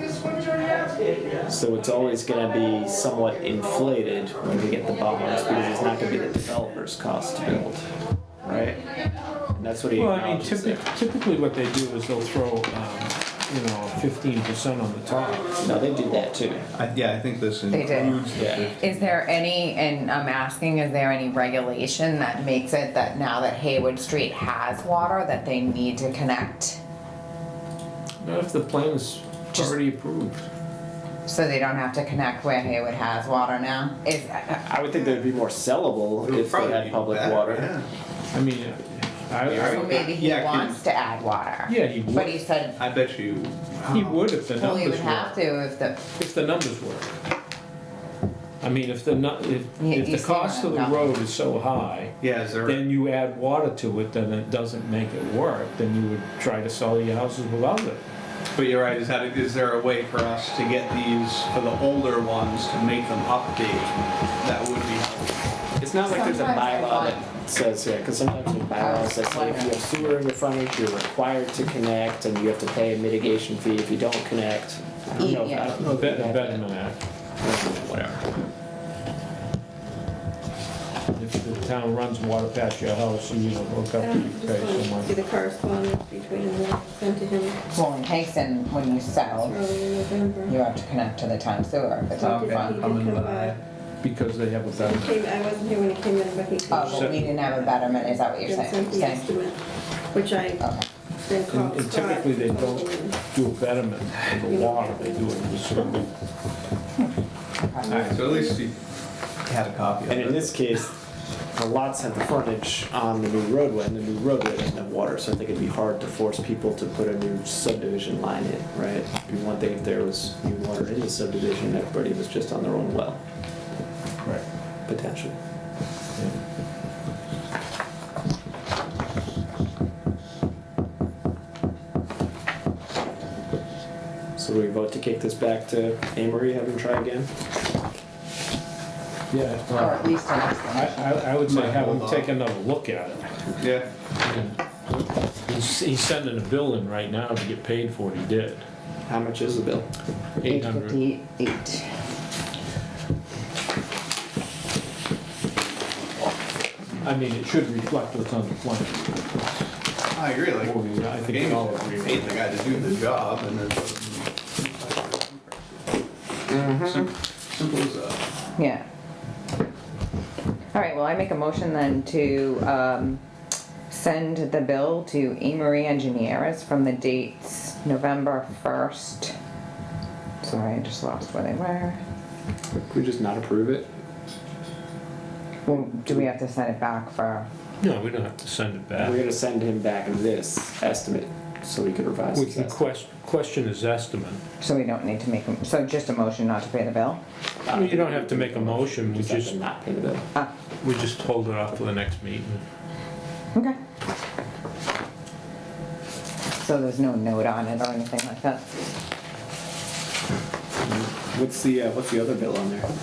So it's always going to be somewhat inflated when we get the bonds because it's not going to be the developer's cost to build, right? And that's what he Well, I mean, acknowledges there. typically, typically what they do is they'll throw, um, you know, fifteen percent on the top. No, they do that too. I- Yeah, I think this They did. includes the Yeah. fifty. Is there any, and I'm asking, is there any regulation that makes it that now that Haywood Street has water, that they need to connect? Not if the plan is Just- already approved. So they don't have to connect where Haywood has water now? Is, I would think they'd be more sellable It would if they probably had be public better, water. yeah. I mean, I, so I, maybe he Yeah, 'cause- wants to add water? Yeah, he But would. he said, I bet you. he would if the well, he would numbers have work, to if the, if the numbers work. I mean, if the nu, if, You- if you the see cost what of the I'm road is so high, Yeah, is there, then you add water to it, then it doesn't make it work, then you would try to sell your houses without it. but you're right, is that, is there a way for us to get these, for the older ones, to make them update? That would be helpful. It's not like there's a Sometimes I bylaw want- that says, yeah, because sometimes with bylaws that say if you have sewer in your frontage, you're required to connect and you have to pay a mitigation fee if you don't connect. I don't know, if- I don't know. if Bet- you have that. Betterment Act. Whatever. If the town runs water past your house, you don't hook up, you pay so See much. the correspondence between the, sent to him well, in Kingston, when you Oh. sell, early in you November. have to connect to the town sewer, Um, if it's all Okay. fun. I'm in come line. Because they have a He better, came, I wasn't here when he came in, but he. Oh, but we didn't have a betterment, is that what you're and saying? sent the saying? estimate, which I Okay. then and called and Scott. typically they don't do a betterment for the water, they do it for the sewer. Alright, so at least he had a copy of And in it. this case, the lots have the frontage on the new roadway, and the new roadway doesn't have water, so I think it'd be hard to force people to put a new subdivision line in, right? It'd be one thing if there was new water in the subdivision, and everybody was just on their own well, Right. potentially. So do we vote to kick this back to Amory, have him try again? Yeah, Or well, at least an I, estimate. I, I would say Might have him hold take off. another look at it. Yeah, He's, he's sending a bill in right now to get paid for what he did. How much is the bill? Eight hundred, fifty-eight. I mean, it should reflect what's on the plan. I agree, like, Well, we- I think we Amy all agree. paid the guy to do the job and then. Sim- Simple as that. Yeah. All right, well, I make a motion then to um, send the bill to Amory Engineers from the dates November 1st. Sorry, I just lost where they were. Could we just not approve it? Well, do we have to send it back for, No, we don't have to send it We're back. gonna send him back this estimate, so we could revise We his can estimate. question, question his estimate. so we don't need to make, a- so just a motion not to pay the bill? You don't have to make a motion, we Just have just, to not pay the bill. Ah, we just hold it off for the next meeting. okay. So there's no note on it or anything like that? What's the, uh, what's the other bill on there?